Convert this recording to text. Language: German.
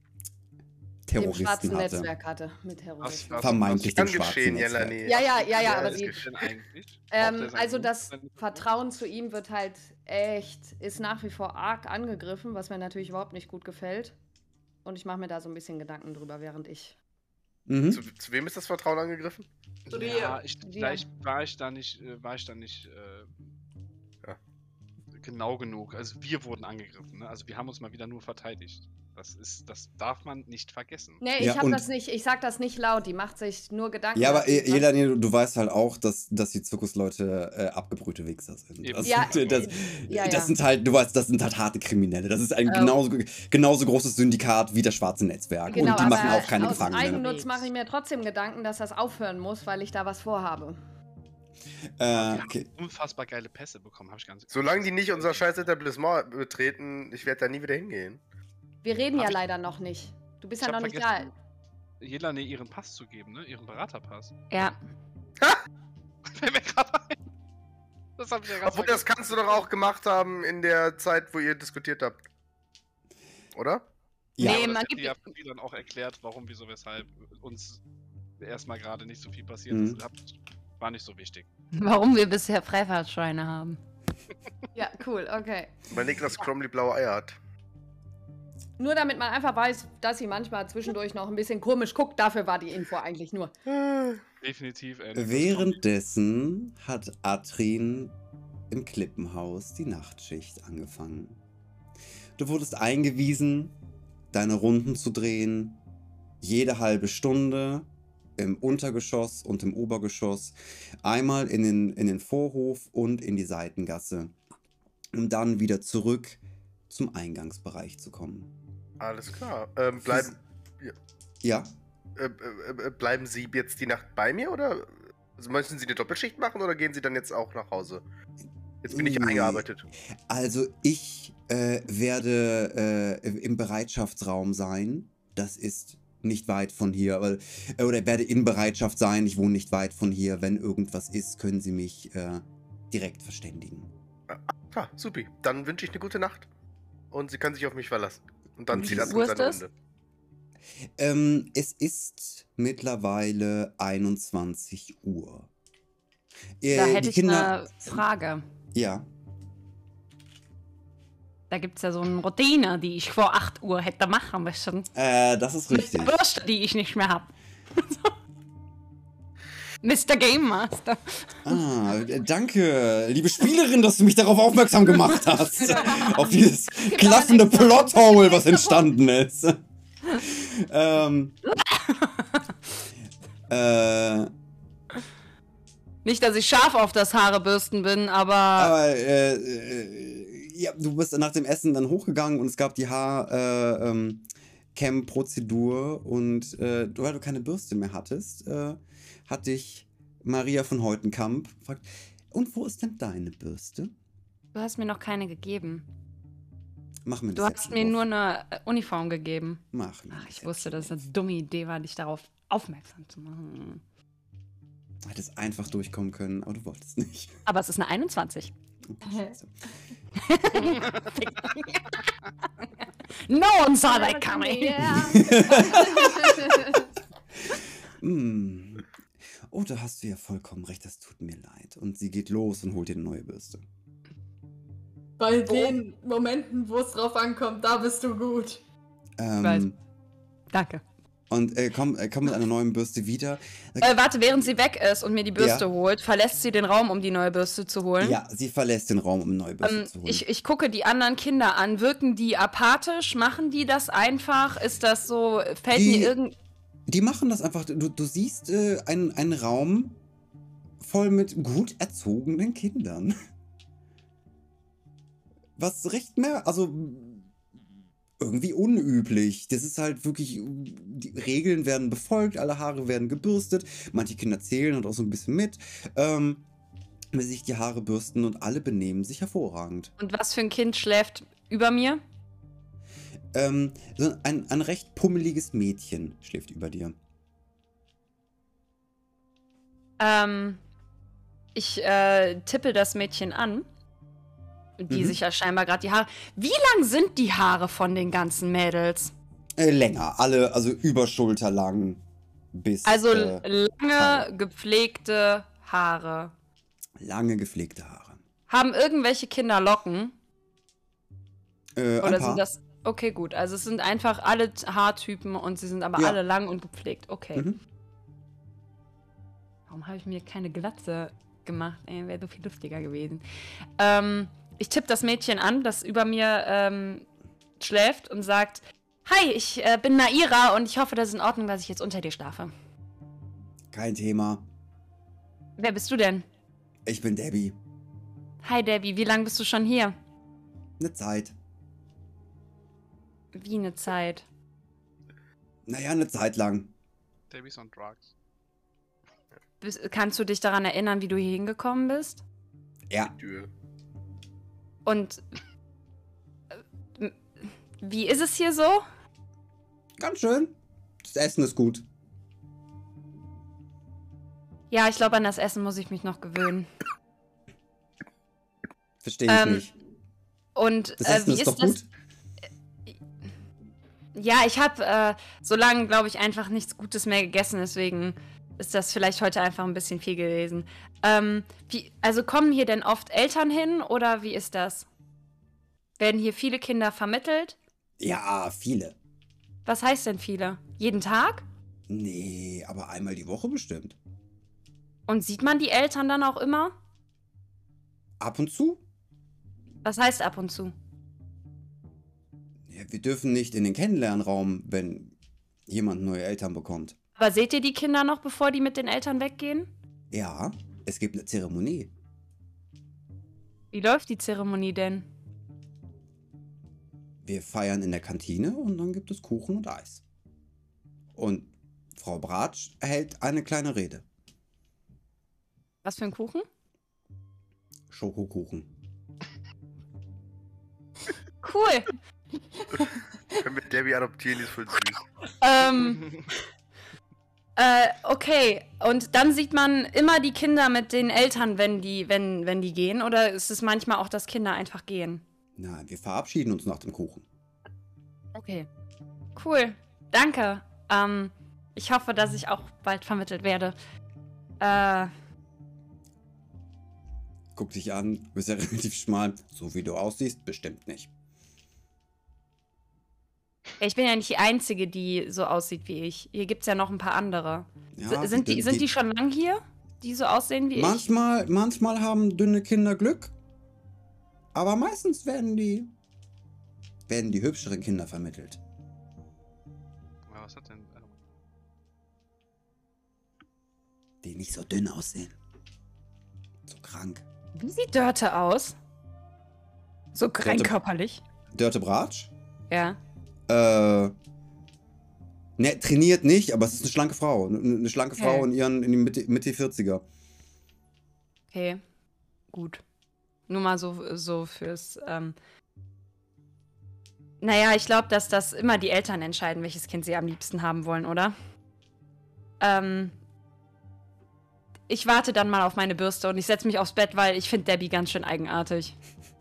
Dem Terroristen schwarzen hatte. Netzwerk hatte mit Terroristen. was- Vermeintlich Kann dem schwarzen geschehen, Netzwerk. Ja, ja, ja, ja, Ja, aber Was eigentlich? Ähm, also das Vertrauen zu ihm wird halt echt, ist nach wie vor arg angegriffen, was mir natürlich überhaupt nicht gut gefällt. Und ich mache mir da so ein bisschen Gedanken drüber, während ich. Mhm. Zu, zu wem ist das Vertrauen angegriffen? Zu dir. Ja, ich, vielleicht war ich da nicht, war ich da nicht äh, Ja. Genau genug. Also wir wurden angegriffen, ne? Also wir haben uns mal wieder nur verteidigt. Das ist, das darf man nicht vergessen. Nee, Ja, ich habe und- das nicht, ich sag das nicht laut, die macht sich nur Gedanken. Ja, aber äh, Jelani, du, du weißt halt auch, dass, dass die Zirkusleute äh, abgebrühte Wichser sind. Also, Ja, das, ja, das ja. sind halt, du weißt, das sind halt harte Kriminelle. Das ist ein Ähm. genauso, genauso großes Syndikat wie das schwarze Netzwerk. Genau, und die machen auch keine aus Gefangenen. Eigennutz mache ich mir trotzdem Gedanken, dass das aufhören muss, weil ich da was vorhabe. Äh, okay. haben unfassbar geile Pässe bekommen, habe ich ganz. Solange die nicht unser scheiß Etablissement betreten, ich werde da nie wieder hingehen. Wir reden Hab ja leider noch nicht. Du bist ja noch hab nicht vergessen, da. Jelane ihren Pass zu geben, ne? Ihren Beraterpass. Ja. Fällt mir gerade ein. Das habe ich ja Obwohl, das kannst du doch auch gemacht haben in der Zeit, wo ihr diskutiert habt. Oder? Ja, Nee, aber man gibt- ja dann auch erklärt, warum, wieso, weshalb uns erstmal gerade nicht so viel passiert Mhm. ist. Hab- War nicht so wichtig. Warum wir bisher Freifahrtscheine haben. Ja, cool, okay. Weil Niklas Cromley blaue Eier hat. Nur damit man einfach weiß, dass sie manchmal zwischendurch noch ein bisschen komisch guckt, dafür war die Info eigentlich nur. Definitiv. Äh, Währenddessen hat Atrin im Klippenhaus die Nachtschicht angefangen. Du wurdest eingewiesen, deine Runden zu drehen, jede halbe Stunde im Untergeschoss und im Obergeschoss, einmal in den, in den Vorhof und in die Seitengasse, um dann wieder zurück zum Eingangsbereich zu kommen. Alles klar. Ähm, bleiben, Ja, äh, äh, äh, bleiben Sie jetzt die Nacht bei mir oder also möchten Sie eine Doppelschicht machen oder gehen Sie dann jetzt auch nach Hause? Jetzt bin ich Nee. eingearbeitet. also ich äh, werde äh, im Bereitschaftsraum sein. Das ist nicht weit von hier, weil, äh, oder werde in Bereitschaft sein. Ich wohne nicht weit von hier. Wenn irgendwas ist, können Sie mich äh, direkt verständigen. Ah, supi. Dann wünsche ich eine gute Nacht. Und Sie können sich auf mich verlassen. Und dann zieht das seine? Runde. Ähm, es ist mittlerweile 21 Uhr. Äh, Da die hätte ich Kinder, eine Frage. Ja. Da gibt es ja so eine Routine, die ich vor 8 Uhr hätte machen müssen. Äh, das ist Mit richtig. der Bürste, die ich nicht mehr habe. Mr. Game Master. Ah, danke, liebe Spielerin, dass du mich darauf aufmerksam gemacht hast. Auf dieses klaffende Plothole, was entstanden ist. ähm. Äh, Nicht, dass ich scharf auf das Haarebürsten bin, aber aber äh, äh, ja, du bist nach dem Essen dann hochgegangen und es gab die Haar äh, ähm, und äh, weil du keine Bürste mehr hattest, äh, hat dich Maria von Heutenkamp gefragt, und wo ist denn deine Bürste? du hast mir noch keine gegeben. Mach mir Du hast mir auf. nur eine äh, Uniform gegeben. Mach mir Ach, das ich wusste, dass es eine dumme Idee war, dich darauf aufmerksam zu machen. Hättest einfach durchkommen können, aber du wolltest nicht. Aber es ist eine 21. Okay. No one saw that coming. Ja. Hm. Oh, da hast du ja vollkommen recht, das tut mir leid. Und sie geht los und holt dir eine neue Bürste. Bei den Momenten, wo es drauf ankommt, da bist du gut. Ähm, weiß. Danke. Und äh, komm, äh, komm mit einer neuen Bürste wieder. Äh, warte, während sie weg ist und mir die Bürste Ja. holt, verlässt sie den Raum, um die neue Bürste zu holen. Ja, sie verlässt den Raum, um eine neue Bürste Ähm, zu holen. ich, ich gucke die anderen Kinder an. Wirken die apathisch? Machen die das einfach? Ist das so? Fällt Die- mir irgend. Die machen das einfach. Du, du siehst äh, einen, einen Raum voll mit gut erzogenen Kindern. Was recht mehr, also irgendwie unüblich. Das ist halt wirklich, die Regeln werden befolgt, alle Haare werden gebürstet, manche Kinder zählen und auch so ein bisschen mit. Ähm, wenn sich die Haare bürsten und alle benehmen sich hervorragend. Und was für ein Kind schläft über mir? Ähm, so ein, ein recht pummeliges Mädchen schläft über dir. Ähm, ich äh, tippe das Mädchen an. Die Mhm. sich ja scheinbar gerade die Haare. Wie lang sind die Haare von den ganzen Mädels? Äh, länger, alle, also überschulterlang bis Also äh, lange, Haare. gepflegte Haare. lange gepflegte Haare. Haben irgendwelche Kinder Locken? Äh, Oder sind das. Okay, gut. Also es sind einfach alle Haartypen und sie sind aber Ja. alle lang und gepflegt. Okay. Mhm. Warum habe ich mir keine Glatze gemacht? Ey, wäre so viel lustiger gewesen. Ähm, ich tippe das Mädchen an, das über mir ähm, schläft und sagt: Hi, ich äh, bin Naira und ich hoffe, das ist in Ordnung, dass ich jetzt unter dir schlafe. Kein Thema. Wer bist du denn? Ich bin Debbie. Hi, Debbie, wie lange bist du schon hier? Eine Zeit. Wie eine Zeit. Naja, eine Zeit lang. Debbie's on drugs. Bist, kannst du dich daran erinnern, wie du hier hingekommen bist? Ja. Tür. Und äh, wie ist es hier so? Ganz schön. Das Essen ist gut. Ja, ich glaube, an das Essen muss ich mich noch gewöhnen. Verstehe ich Ähm, nicht. Und Das äh, Essen wie ist ist, das? gut. Ja, ich habe äh, so lange, glaube ich, einfach nichts Gutes mehr gegessen, deswegen ist das vielleicht heute einfach ein bisschen viel gewesen. Ähm, wie, also kommen hier denn oft Eltern hin oder wie ist das? Werden hier viele Kinder vermittelt? Ja, viele. Was heißt denn viele? Jeden Tag? Nee, aber einmal die Woche bestimmt. Und sieht man die Eltern dann auch immer? Ab und zu? Was heißt ab und zu? Ja, wir dürfen nicht in den Kennenlernraum, wenn jemand neue Eltern bekommt. Aber seht ihr die Kinder noch, bevor die mit den Eltern weggehen? Ja, es gibt eine Zeremonie. Wie läuft die Zeremonie denn? Wir feiern in der Kantine und dann gibt es Kuchen und Eis. Und Frau Bratsch erhält eine kleine Rede. Was für ein Kuchen? Schokokuchen. Cool. Können wir Debbie adoptieren, die ist voll süß. ähm, äh, okay. Und dann sieht man immer die Kinder mit den Eltern, wenn die, wenn, wenn die gehen? Oder ist es manchmal auch, dass Kinder einfach gehen? Nein, wir verabschieden uns nach dem Kuchen. Okay. Cool. Danke. Ähm, ich hoffe, dass ich auch bald vermittelt werde. Äh, Guck dich an, du bist ja relativ schmal. So wie du aussiehst, bestimmt nicht. Ich bin ja nicht die Einzige, die so aussieht wie ich. Hier gibt es ja noch ein paar andere. Ja, sind, die, sind die schon lang hier? Die so aussehen wie ich? Manchmal, manchmal haben dünne Kinder Glück. Aber meistens werden die. werden die hübscheren Kinder vermittelt. Ja, was hat denn. Die nicht so dünn aussehen. So krank. Wie sieht Dörte aus? So rein Dörte- körperlich. Dörte Bratsch? Ja. Äh. Ne, trainiert nicht, aber es ist eine schlanke Frau. Eine, eine schlanke Okay. Frau in ihren in die Mitte, Mitte 40er. Okay. Gut. Nur mal so, so fürs. Ähm naja, ich glaube, dass das immer die Eltern entscheiden, welches Kind sie am liebsten haben wollen, oder? Ähm. Ich warte dann mal auf meine Bürste und ich setze mich aufs Bett, weil ich finde Debbie ganz schön eigenartig.